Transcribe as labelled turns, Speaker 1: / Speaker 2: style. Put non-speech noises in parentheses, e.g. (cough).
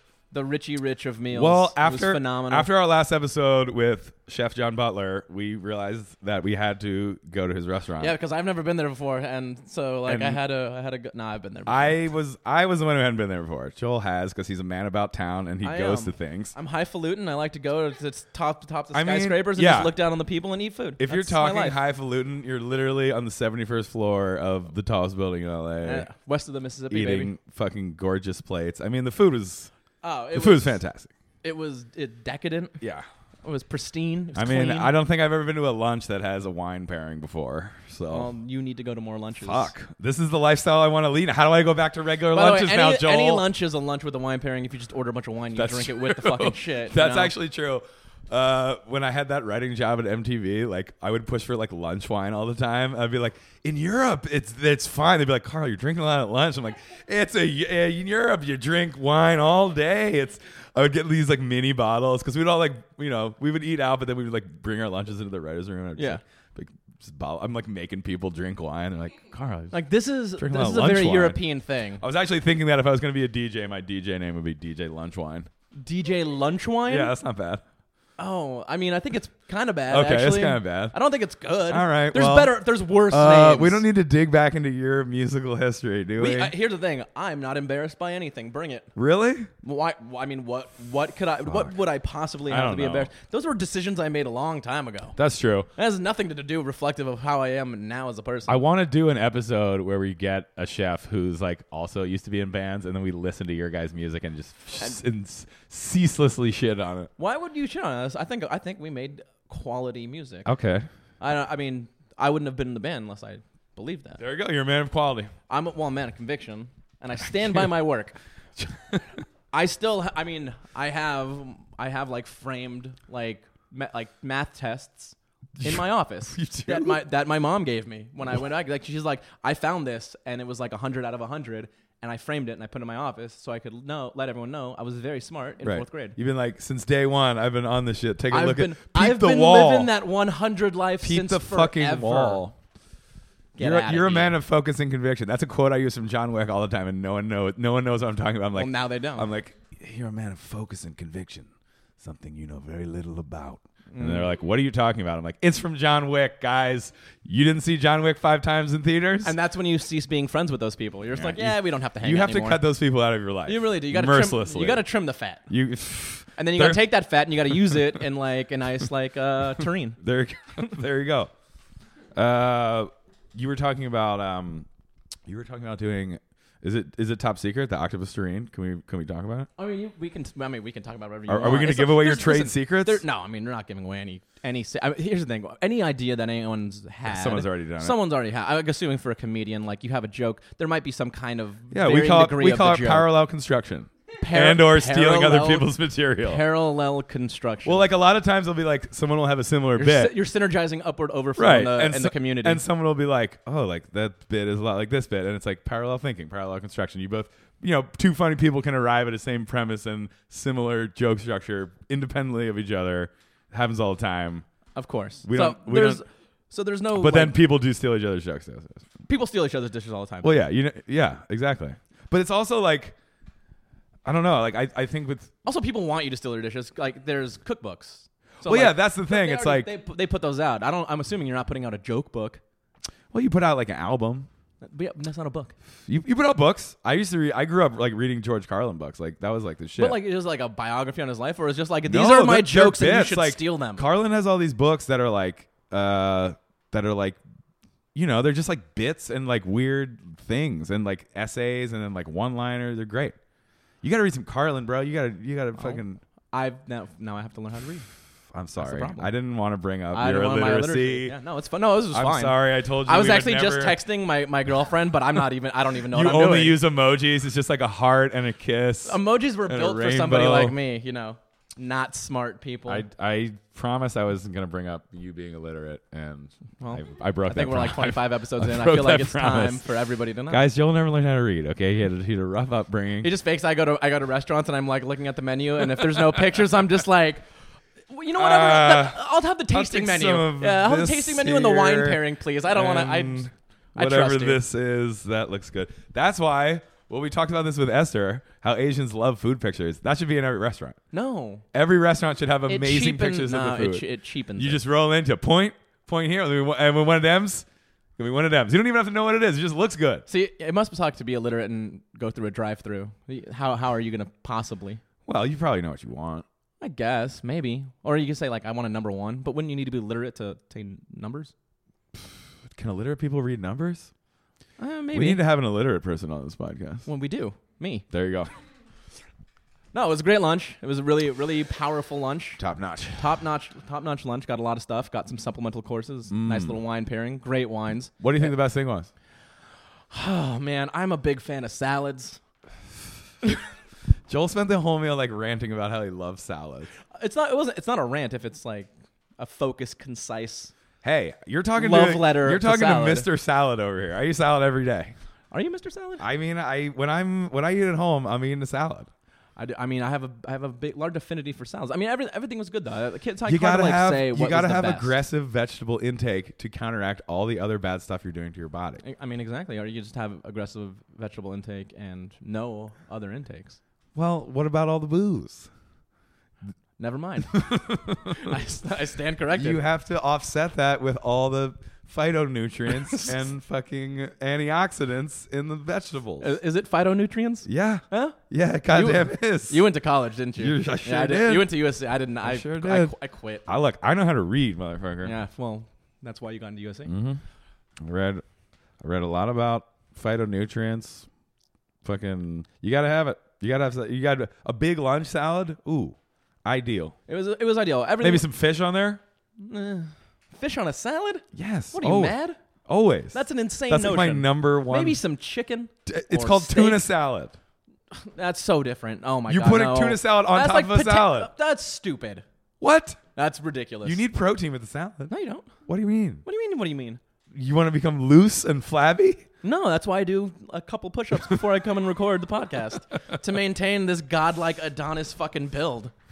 Speaker 1: the Richie Rich of meals.
Speaker 2: Well,
Speaker 1: It was
Speaker 2: after
Speaker 1: phenomenal.
Speaker 2: after our last episode with Chef John Butler, we realized that we had to go to his restaurant.
Speaker 1: yeah, because I've never been there before, and so like I
Speaker 2: And-
Speaker 1: had a I had a go- nah, I've been there. Before.
Speaker 2: I was I was the one who hadn't been there before. Joel has because he's a man about town and he
Speaker 1: I
Speaker 2: goes to
Speaker 1: am.
Speaker 2: things.
Speaker 1: I'm highfalutin. I like to go to to top top the
Speaker 2: I mean,
Speaker 1: skyscrapers and
Speaker 2: yeah.
Speaker 1: just look down on the people and eat food.
Speaker 2: If you're
Speaker 1: That's my
Speaker 2: talking
Speaker 1: life.
Speaker 2: highfalutin, you're literally on the 71st floor of the tallest building in LA,
Speaker 1: Uh, west of the Mississippi,
Speaker 2: eating
Speaker 1: baby.
Speaker 2: fucking gorgeous plates. I mean, the food was
Speaker 1: Oh, it
Speaker 2: the
Speaker 1: was,
Speaker 2: food was fantastic.
Speaker 1: It was it decadent.
Speaker 2: Yeah.
Speaker 1: It was pristine. It was
Speaker 2: I mean,
Speaker 1: clean.
Speaker 2: I don't think I've ever been to a lunch that has a wine pairing before. So
Speaker 1: Well, Um, you need to go to more lunches.
Speaker 2: fuck, this is the lifestyle I want to lead. How do I go back to regular
Speaker 1: By the way,
Speaker 2: lunches
Speaker 1: any,
Speaker 2: now, Joel?
Speaker 1: any lunch is a lunch with a wine pairing. If you just order a bunch of wine, you
Speaker 2: That's
Speaker 1: drink it with the
Speaker 2: true. (laughs)
Speaker 1: fucking shit. you
Speaker 2: That's
Speaker 1: know?
Speaker 2: actually true. Uh, when I had that writing job at MTV, like I would push for like lunch wine all the time. I'd be like, in Europe, it's it's fine. They'd be like, Carl, you're drinking a lot at lunch. I'm like, it's a in Europe, you drink wine all day. It's I would get these like mini bottles because we'd all like you know we would eat out, but then we would like bring our lunches into the writers' room. And I'd just,
Speaker 1: Yeah.
Speaker 2: like, like, just bottle. I'm like making people drink wine. They're like, Carl.
Speaker 1: Like this is
Speaker 2: Drinking a lot
Speaker 1: this
Speaker 2: of
Speaker 1: is a
Speaker 2: lunch
Speaker 1: very
Speaker 2: wine.
Speaker 1: European thing.
Speaker 2: I was actually thinking that if I was going to be a DJ, my DJ name would be DJ Lunch Wine.
Speaker 1: DJ lunch wine.
Speaker 2: Yeah, that's not bad.
Speaker 1: Oh, I mean, I think it's kind of bad.
Speaker 2: Okay, it's
Speaker 1: actually.
Speaker 2: kinda bad.
Speaker 1: I don't think it's good.
Speaker 2: All right,
Speaker 1: There's
Speaker 2: well,
Speaker 1: better. There's worse
Speaker 2: Uh,
Speaker 1: names.
Speaker 2: we don't need to dig back into your musical history, do we?
Speaker 1: We, uh, here's the thing. I'm not embarrassed by anything. Bring it.
Speaker 2: really?
Speaker 1: Why? I mean, what? What could I? What would I possibly
Speaker 2: I
Speaker 1: have
Speaker 2: don't
Speaker 1: to be
Speaker 2: know.
Speaker 1: embarrassed? Those were decisions I made a long time ago.
Speaker 2: That's true.
Speaker 1: That has nothing to do reflective of how I am now as a person.
Speaker 2: I want to do an episode where we get a chef who's like also used to be in bands, and then we listen to your guys' music and just s- and s- ceaselessly shit on it.
Speaker 1: Why would you shit on us? I think I think we made quality music.
Speaker 2: Okay.
Speaker 1: I don't, I mean, I wouldn't have been in the band unless I believed that.
Speaker 2: There you go. You're a man of quality.
Speaker 1: I'm a, well, I'm a man of conviction, and I stand by
Speaker 2: (laughs)
Speaker 1: my work. I still, ha- I mean, I have, I have like framed like ma- like math tests in my
Speaker 2: (laughs)
Speaker 1: office
Speaker 2: You do?
Speaker 1: that my that my mom gave me when I went back. Like she's like, I found this, and it was like hundred out of hundred, and I framed it and I put it in my office so I could know let everyone know I was very smart in fourth grade.
Speaker 2: You've been like since day one. I've been on this shit. Take a
Speaker 1: I've
Speaker 2: look
Speaker 1: been,
Speaker 2: at peep
Speaker 1: I've
Speaker 2: the
Speaker 1: been
Speaker 2: wall.
Speaker 1: living that 100 life
Speaker 2: peep
Speaker 1: since
Speaker 2: the fucking
Speaker 1: forever.
Speaker 2: wall.
Speaker 1: Get
Speaker 2: you're
Speaker 1: outta
Speaker 2: you're a
Speaker 1: here.
Speaker 2: man of focus and conviction. That's a quote I use from John Wick all the time, and no one knows. No one knows what I'm talking about. I'm like,
Speaker 1: Well, now they don't.
Speaker 2: I'm like, you're a man of focus and conviction, something you know very little about. And they're like, what are you talking about? I'm like, it's from John Wick, guys. You didn't see John Wick five times in theaters.
Speaker 1: And that's when you cease being friends with those people. You're just like,
Speaker 2: you-
Speaker 1: yeah, we don't have to hang
Speaker 2: you
Speaker 1: out
Speaker 2: have
Speaker 1: anymore."
Speaker 2: to cut those people out of your life.
Speaker 1: You really do. You got to
Speaker 2: mercilessly.
Speaker 1: Trim, you got to trim the fat,
Speaker 2: you. (laughs)
Speaker 1: and then you got to take that fat and you got to use it in like a nice like uh, tureen.
Speaker 2: there, there you go. (laughs) Uh, you were talking about um, you were talking about doing. Is it is it top secret? The Octopus Terrain? Can we can we talk about it?
Speaker 1: I mean, you, we can. I mean, we can talk about whatever. You
Speaker 2: Are- are we
Speaker 1: want.
Speaker 2: gonna
Speaker 1: It's
Speaker 2: give
Speaker 1: not-
Speaker 2: away your
Speaker 1: there's-
Speaker 2: trade
Speaker 1: listen,
Speaker 2: secrets?
Speaker 1: there- No, I mean, we're not giving away any any. se- I mean, here's the thing: any idea that anyone's had,
Speaker 2: Someone's already done it.
Speaker 1: Someone's already had. I'm assuming for a comedian, like you have a joke, there might be some kind of
Speaker 2: Yeah, we
Speaker 1: varying
Speaker 2: call it,
Speaker 1: degree
Speaker 2: we
Speaker 1: of
Speaker 2: call
Speaker 1: the
Speaker 2: it
Speaker 1: joke.
Speaker 2: parallel construction
Speaker 1: Par-
Speaker 2: and or stealing other
Speaker 1: parallel-
Speaker 2: people's material.
Speaker 1: parallel construction.
Speaker 2: well, like a lot of times, they'll be like, someone will have a similar
Speaker 1: you're,
Speaker 2: bit,
Speaker 1: sy- you're synergizing upward overflow
Speaker 2: right?
Speaker 1: in, the, in
Speaker 2: so-
Speaker 1: the community.
Speaker 2: and someone will be like, oh, like that bit is a lot like this bit, and it's like parallel thinking, parallel construction. You both, you know, two funny people can arrive at the same premise and similar joke structure independently of each other. Happens all the time,
Speaker 1: of course,
Speaker 2: we
Speaker 1: so
Speaker 2: don't- we
Speaker 1: there's
Speaker 2: don't-
Speaker 1: so there's no.
Speaker 2: but
Speaker 1: like,
Speaker 2: then people do steal each other's jokes. though.
Speaker 1: people steal each other's dishes all the time.
Speaker 2: Well, yeah, you know, yeah, exactly. But it's also like, I don't know, like I, I think with
Speaker 1: Also, people want you to steal their dishes. Like, there's cookbooks. So,
Speaker 2: well, yeah,
Speaker 1: like,
Speaker 2: that's the
Speaker 1: they
Speaker 2: thing. It's like
Speaker 1: already- they, pu- they put those out. I don't. I'm assuming you're not putting out a joke book.
Speaker 2: Well, you put out like an album.
Speaker 1: But yeah, that's not a book.
Speaker 2: You, you put out books. I used to read. I grew up like reading George Carlin books. Like that was like the shit.
Speaker 1: But like, it was like a biography on his life, or it's just like these
Speaker 2: No,
Speaker 1: are
Speaker 2: they're- they're
Speaker 1: my jokes and you
Speaker 2: bits.
Speaker 1: should
Speaker 2: like,
Speaker 1: steal them.
Speaker 2: Carlin has all these books that are like uh that are like you know they're just like bits and like weird things and like essays and then like one liner. They're great. You gotta read some Carlin, bro. You gotta you
Speaker 1: Oh.
Speaker 2: gotta fucking.
Speaker 1: I've now now I have to learn how to read.
Speaker 2: I'm sorry.
Speaker 1: problem.
Speaker 2: I didn't want to bring up
Speaker 1: I
Speaker 2: your
Speaker 1: don't want my literacy.
Speaker 2: illiteracy.
Speaker 1: Yeah, no, it's fun. No, this is
Speaker 2: I'm
Speaker 1: fine.
Speaker 2: sorry. I told you.
Speaker 1: I was
Speaker 2: we would
Speaker 1: actually just
Speaker 2: never-
Speaker 1: texting my, my girlfriend, but I'm not even. I don't even know
Speaker 2: You
Speaker 1: what I'm
Speaker 2: only
Speaker 1: doing.
Speaker 2: use emojis. It's just like a heart and a kiss.
Speaker 1: Emojis were
Speaker 2: and a
Speaker 1: built for somebody
Speaker 2: rainbow.
Speaker 1: like me, you know. not smart people.
Speaker 2: I, I promise I wasn't gonna bring up you being illiterate, and
Speaker 1: Well,
Speaker 2: I, I broke
Speaker 1: I think
Speaker 2: that.
Speaker 1: we're like
Speaker 2: promise.
Speaker 1: 25 episodes
Speaker 2: I
Speaker 1: in. I
Speaker 2: broke
Speaker 1: feel like
Speaker 2: that
Speaker 1: it's
Speaker 2: promise.
Speaker 1: time for everybody to
Speaker 2: (laughs)
Speaker 1: know.
Speaker 2: Guys, you'll never learn how to read. Okay, he had a, he had a rough upbringing.
Speaker 1: It just fakes. I go to I go to restaurants and I'm like looking at the menu, and if
Speaker 2: (laughs)
Speaker 1: there's no pictures, I'm just like, well, you know what?
Speaker 2: Uh,
Speaker 1: I'll, have- I'll have the tasting
Speaker 2: take
Speaker 1: menu.
Speaker 2: some of
Speaker 1: Yeah, I'll have the
Speaker 2: this
Speaker 1: tasting menu and the wine
Speaker 2: here
Speaker 1: pairing, please. I don't want to.
Speaker 2: and
Speaker 1: I I
Speaker 2: whatever
Speaker 1: trust you.
Speaker 2: this is, that looks good. That's why. Well, we talked about this with Esther. How Asians love food pictures. That should be in every restaurant.
Speaker 1: no.
Speaker 2: Every restaurant should have
Speaker 1: It
Speaker 2: amazing
Speaker 1: cheapen-
Speaker 2: pictures
Speaker 1: no,
Speaker 2: of the food.
Speaker 1: It, che- it cheapens.
Speaker 2: You
Speaker 1: it.
Speaker 2: just roll into point, point here, and we one of them's. Give me one of them's. You don't even have to know what it is. It just looks good.
Speaker 1: see. It must suck to be illiterate and go through a drive-through. How how are you gonna possibly?
Speaker 2: Well, you probably know what you want.
Speaker 1: I guess maybe, or you could say like I want a number one, but wouldn't you need to be literate to obtain numbers?
Speaker 2: Can illiterate people read numbers?
Speaker 1: Uh, maybe
Speaker 2: We need to have an illiterate person on this podcast.
Speaker 1: when we do me.
Speaker 2: There you go.
Speaker 1: No, it was a great lunch. It was a really really powerful lunch.
Speaker 2: Top notch.
Speaker 1: Top notch, top notch lunch. Got a lot of stuff. Got some supplemental courses.
Speaker 2: Mm.
Speaker 1: Nice little wine pairing. Great wines. (sighs)
Speaker 2: What do you think the best thing was?
Speaker 1: Oh man, I'm a big fan of salads.
Speaker 2: Joel spent the whole meal like ranting about how he loves salads.
Speaker 1: It's not. It wasn't. It's not a rant if it's like a focused, concise.
Speaker 2: Hey, you're talking
Speaker 1: Love
Speaker 2: to,
Speaker 1: letter
Speaker 2: You're
Speaker 1: to
Speaker 2: talking to,
Speaker 1: salad.
Speaker 2: Mr. Salad over here. I eat salad every day.
Speaker 1: Are you Mr. Salad?
Speaker 2: I mean, I when I'm when I eat at home, I'm eating a salad.
Speaker 1: I, do- I mean, I have a I have a big, large affinity for salads. I mean, every, everything was good though. Uh, The kids, I
Speaker 2: you
Speaker 1: kind
Speaker 2: gotta
Speaker 1: of like
Speaker 2: have
Speaker 1: say what
Speaker 2: you
Speaker 1: was
Speaker 2: gotta
Speaker 1: the
Speaker 2: have
Speaker 1: best.
Speaker 2: aggressive vegetable intake to counteract all the other bad stuff you're doing to your body.
Speaker 1: I mean, exactly. Or you just have aggressive vegetable intake and no other intakes.
Speaker 2: Well, what about all the booze? (laughs)
Speaker 1: Never mind. I, st- I stand corrected.
Speaker 2: You have to offset that with all the
Speaker 1: (laughs)
Speaker 2: phytonutrients and fucking antioxidants in the vegetables.
Speaker 1: is, is it phytonutrients?
Speaker 2: yeah,
Speaker 1: Huh?
Speaker 2: yeah, it goddamn
Speaker 1: (laughs) You-
Speaker 2: is.
Speaker 1: You went to college, didn't you?
Speaker 2: You- I sure
Speaker 1: yeah, I
Speaker 2: did.
Speaker 1: You went to USC. I didn't. I,
Speaker 2: sure
Speaker 1: I
Speaker 2: did.
Speaker 1: qu- I, quit.
Speaker 2: I look, I know how to read, motherfucker. Mm-hmm.
Speaker 1: Yeah. Well, that's why you got into USC.
Speaker 2: Mm. I read, I read a lot about phytonutrients. Fucking, you gotta have it. You gotta have. sa- You got a big lunch salad. Ooh, ideal.
Speaker 1: It was. It was ideal. Everything. eh,
Speaker 2: Maybe some fish on there.
Speaker 1: fish on a salad.
Speaker 2: Yes.
Speaker 1: What are you
Speaker 2: always.
Speaker 1: mad?
Speaker 2: Always.
Speaker 1: That's an insane
Speaker 2: Oh. That's like
Speaker 1: notion.
Speaker 2: my number one.
Speaker 1: Maybe some chicken.
Speaker 2: it's
Speaker 1: or
Speaker 2: called
Speaker 1: steak.
Speaker 2: tuna salad.
Speaker 1: That's so different. Oh my
Speaker 2: You're
Speaker 1: god.
Speaker 2: putting
Speaker 1: no.
Speaker 2: tuna salad on
Speaker 1: that's
Speaker 2: top
Speaker 1: like
Speaker 2: of a
Speaker 1: pota-
Speaker 2: salad.
Speaker 1: That's stupid.
Speaker 2: What?
Speaker 1: That's ridiculous.
Speaker 2: You need protein with the salad.
Speaker 1: No, you don't.
Speaker 2: What do you mean?
Speaker 1: What do you mean? What do you mean?
Speaker 2: You want to become loose and flabby?
Speaker 1: No, that's why I do a couple push-ups before I come and record the podcast
Speaker 2: (laughs)
Speaker 1: to maintain this godlike Adonis fucking build.